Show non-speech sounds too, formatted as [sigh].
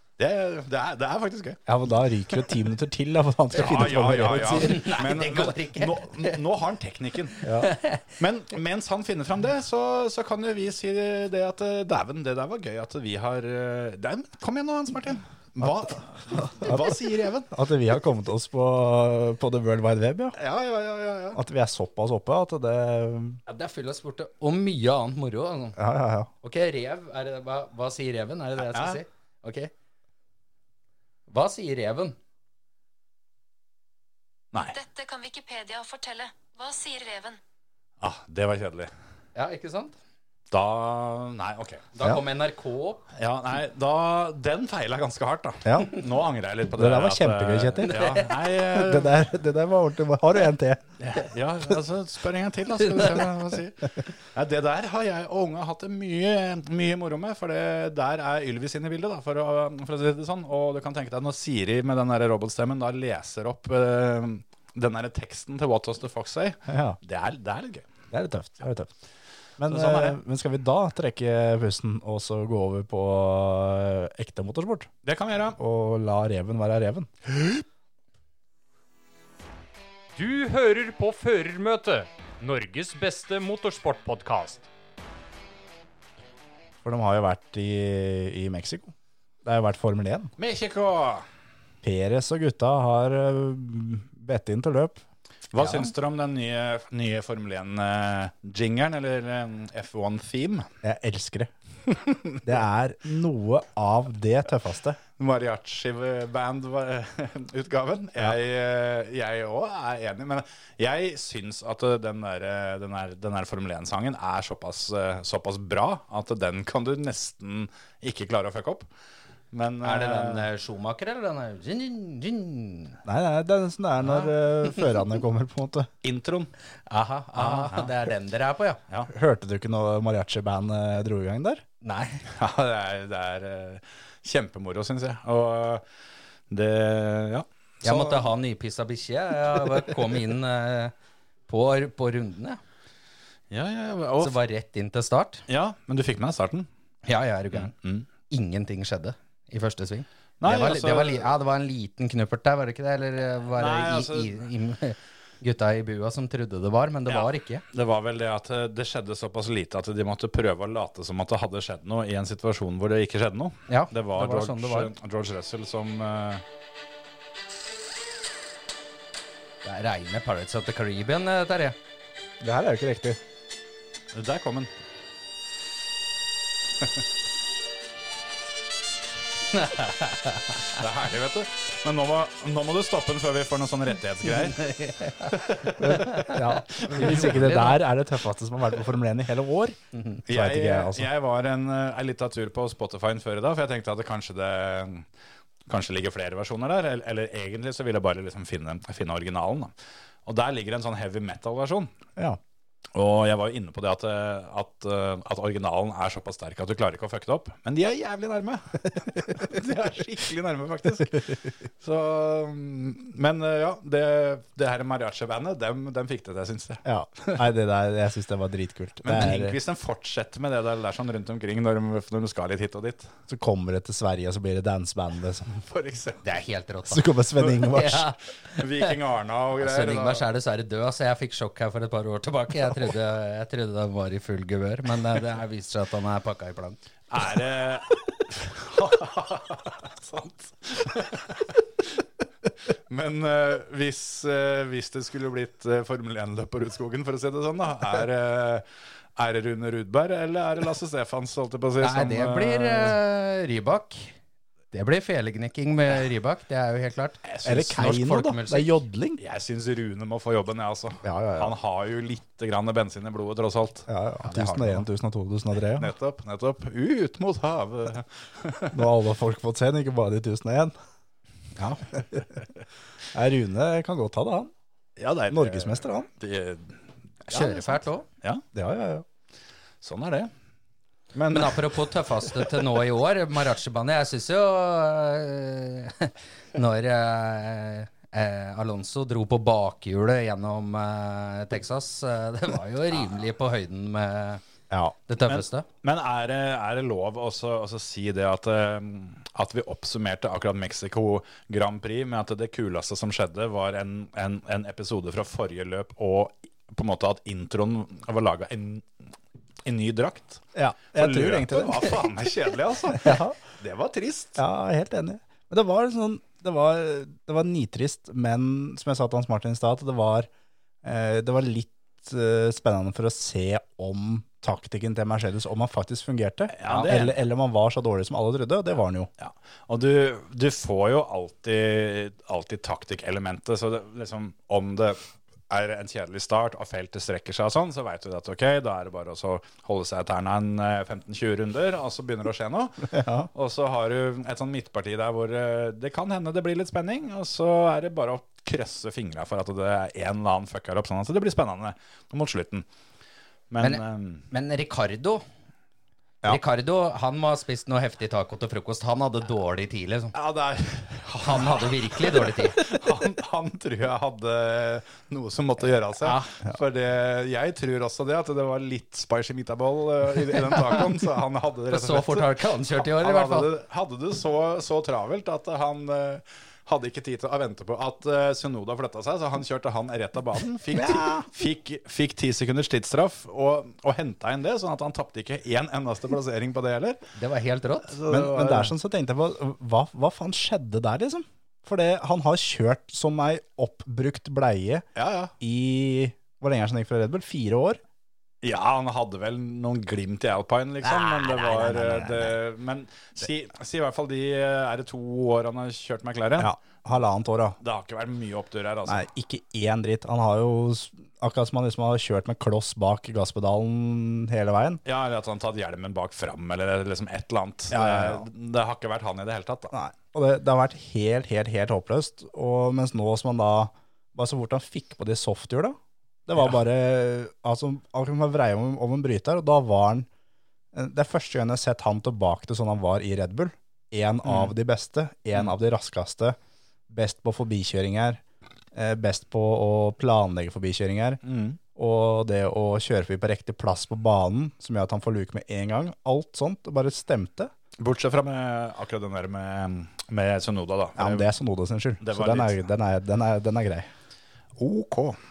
Det, det, er, det er faktisk gøy. Ja, men da ryker det ti minutter til da, for han skal finne på hva Even sier. [laughs] Men, det går ikke. Nå, nå har han teknikken. [laughs] Men mens han finner fram det, så, så kan jo vi si det at eh, dæven, det der var gøy at vi har eh, den, Kom igjen nå, Hans Martin. Hva, hva sier reven? At vi har kommet oss på, på The World Wide Web, ja. Ja, ja, ja, ja, ja. At vi er såpass oppe at det Ja, det er full av sport og mye annet moro. altså. Ja, ja, ja. Ok, rev. Er det, hva, hva sier reven? Er det det jeg skal Ja. si? Ok. Hva sier reven? Nei. Dette kan Wikipedia fortelle. Hva sier reven? Ah, det var kjedelig. Ja, ikke sant? Da Nei, ok. Da Ja. kom NRK opp. Ja, nei, da, den feila ganske hardt, da. ja. Nå angrer jeg litt på Det det. der var at, eh, kjempegøy, Kjetil. Ja, nei, eh, Det der, det der var ordentlig. Har du en til? [laughs] ja, altså, spør en gang til, da, skal vi se hva han sier. Nei, det der har jeg og unga hatt det mye, mye moro med, for det, der er Ylvis inne i bildet, da, for å, for å si det sånn. Og du kan tenke deg når Siri med den der robotstemmen da leser opp eh, den der teksten til What Does The Fox Say, Ja, det er, det er litt gøy. det er litt tøft. Det er litt tøft. Men, Så sånn er eh, det. men skal vi da trekke pusten og så gå over på eh, ekte motorsport? Det kan vi gjøre. Og la reven være reven? Du hører på Førermøtet, Norges beste motorsportpodkast. For de har jo vært i, i Mexico. Det har jo vært Formel 1. Mexico! Peres og gutta har eh, bedt inn til løp. Hva syns dere om den nye, nye Formel 1-jingeren, eller eh, F1-theme? Jeg elsker det. Det er noe av det tøffeste. eh, Mariachi-band-utgaven. eh, Jeg òg er enig, men jeg syns at eh, den der, den der, den der Formel 1-sangen er såpass, eh, såpass bra at den kan du nesten ikke klare å fucke opp. Men Er det eh, den eh, Schumacher, eller den er zin, zin, zin. Nei, nei, det er sånn det er når eh, førerne kommer, på en måte. introen? Aha, Ah. aha, det er den dere er på, ja. Hørte du ikke noe mariachi-band eh, dro i gang der? Nei. [laughs] Ja, det er, det er eh, kjempemoro, syns jeg. Og eh, det Ja. Jeg måtte ha nypissa bikkje. Jeg bare kom inn eh, på, på rundene. Ja, ja, ja, Så og, var rett inn til start. ja, men du fikk med deg starten? Ja, ja, er du gæren. Ingenting skjedde i første sving. Mm, Nei, det, var, altså- det, var, li- ja, det var en liten knuppert der, var det ikke det? Eller eh, var det Nei, i, altså- i, i, gutta i bua som trodde det var, men det Ja. var ikke. Det var vel det at eh, det skjedde såpass lite at de måtte prøve å late som at det hadde skjedd noe i en situasjon hvor det ikke skjedde noe. Ja, Det var, George, sånn det var. George Russell som eh, Det er reine Pirates of the Caribbean, eh, Terje. Det her er jo ikke [laughs] riktig. Der kom han. [laughs] det er herlig, vet du. Men nå må, nå må du stoppe den før vi får noen sånne rettighetsgreier. Ja. Hvis ikke det der er det tøffeste som har vært på Formel 1 i hele år, Mhm. så veit Jeg, ikke jeg, altså. jeg var en, eh, en liten tur på Spotify før i dag, for jeg tenkte at det kanskje det kanskje ligger flere versjoner der. Eller, eller egentlig så vil jeg bare liksom finne, finne originalen. Da. Og der ligger en sånn heavy metal-versjon. Ja. Og jeg var jo inne på det at, eh, at, eh, at originalen er såpass sterk at du klarer ikke å fucke det opp. Men de er jævlig nærme. [laughs] de er skikkelig nærme, faktisk. Så, mm, men eh, ja, det, det her mariachi-bandet, dem, dem fikk det til, syns jeg. ja. Nei, det der, jeg syns det var dritkult. Men Det tenk er, hvis de fortsetter med det der, der sånn rundt omkring når de, når de skal litt hit og dit, så kommer det til Sverige, og så blir det dansebandet. som- [laughs] for eksempel. Det er helt rått. Så kommer Sven Ingvars. Ja. Viking Arna og greier. Sven Ingvar da. er dessverre død, så jeg fikk sjokk her for et par år tilbake. Jeg trodde, jeg trodde han var i full gevør, men eh, det her viser seg at han er pakka i plank. Er det [laughs] Sant. Men eh, hvis, eh, hvis det skulle blitt eh, Formel 1-løp på Rudskogen, for å si det sånn, da, er, eh, er det Rune Rudberg eller er det Lasse Stefans, holdt jeg på å si? Nei, som, det blir eh, eh, Rybak. Det blir felegnikking med Rybak, det er jo helt klart. jeg Eller norsk syns- Keiino, da. Det er folkemusikk. jodling. Jeg syns Rune må få jobben, jeg, altså. Ja, ja, ja. Han har jo litt grann bensin i blodet, tross alt. Ja, ja. 1001, 1002, [laughs] 1003. Ja. Nettopp, nettopp. Ut mot havet. Nå har alle folk fått se den, ikke bare de 1001. Ja. Nei, Rune kan godt ha det, han. Ja, det er- eh, Norgesmester, han. Det- Kjører fælt òg. Ja, ja, ja. Sånn er det. Men apropos tøffeste til nå i år, Marachi-bandet. Jeg syns jo øh, [laughs] Når øh, øh, Alonso dro på bakhjulet gjennom øh, Texas, øh, det var jo rimelig på høyden med ja. det tøffeste. Men er det, er det lov å så- å så si det at, eh, at vi oppsummerte akkurat Mexico Grand Prix med at det kuleste som skjedde, var en, en, en episode fra forrige løp, og på en måte at introen var laga en, en ny drakt? ja. For Jeg tror egentlig løpet [laughs] det. var faen meg kjedelig, altså. [laughs] Ja. Det var trist. Ja, jeg er helt enig. Men det var sånn Det var, det var nitrist, men som jeg sa til Hans Martin i stad, at det var eh, Det var litt eh, spennende for å se om taktikken til Mercedes Om han faktisk fungerte, Ja, det- eller, eller om han var så dårlig som alle trodde. Og det var han jo. Ja. Og du, du får jo alltid, alltid taktikkelementet. Så det, liksom, om det er en kjedelig start og feltet strekker seg og sånn, så veit du at ok, da er det bare å så holde seg i tærne en eh, 15-20 runder, og så begynner det å skje noe. Og så har du et sånn midtparti der hvor eh, det kan hende det blir litt spenning, og så er det bare å krøsse fingra for at det er en eller annen fucker opp, sånn at det blir spennende mot slutten. Men, eh, Men Ricardo Ricardo han må ha spist noe heftig taco til frokost. Han hadde dårlig tid, liksom. ja, det er Han hadde virkelig dårlig tid. han, han tror jeg hadde noe som måtte gjøre av seg. For det, jeg tror også det, at det var litt spicy meatball eh, i, i den tacoen. Så han hadde det rett Så og fort slett. har ikke han kjørt i år, i Han hvert fall. hadde det, hadde det så, så travelt at han eh, hadde ikke tid til å vente på at uh, Sunoda flytta seg, så han kjørte han rett av banen. Fikk ti, fikk, fikk ti sekunders tidsstraff og, og henta inn det, sånn at han tapte ikke én eneste plassering på det heller. Det var helt rått. Så Men, det men var- der sånn så tenkte jeg på hva, hva faen skjedde der, liksom? For det, han har kjørt som ei oppbrukt bleie ja, ja. i Hvor lenge er det han gikk fra Red Bull? Fire år? Ja, han hadde vel noen glimt i Alpine, liksom. men det var eh, Det, Men si, si i hvert fall de eh, Er det to år han har kjørt McLaren? Ja. halvannet år, da. Det har ikke vært mye opptur her, altså. Nei, ikke én dritt. Han har jo s- akkurat som han liksom har kjørt med kloss bak gasspedalen hele veien. Ja, eller at han tatt hjelmen bak fram, eller liksom et eller annet. Ja, ja, ja. Det, det har ikke vært han i det hele tatt, da. Nei. Og det, det har vært helt, helt, helt håpløst. Og mens nå som han da Bare så fort han fikk på de softhjula Det var bare Altså, han kunne bare vreie om, om en bryter, og da var han eh, Det er første gang jeg har sett han tilbake til sånn han var i Red Bull. En av de beste, en av de raskeste. Best på forbikjøringer. eh, Best på å planlegge forbikjøringer. Og det å kjøre forbi på riktig plass på banen, som gjør at han får luke med en gang. Alt sånt bare stemte. Bortsett fra med akkurat den der med, med Sunoda, da. Ja, men det er Sonoda sin skyld. Eh, Det Så var den er, litt- den, er, den, er, den er grei. OK.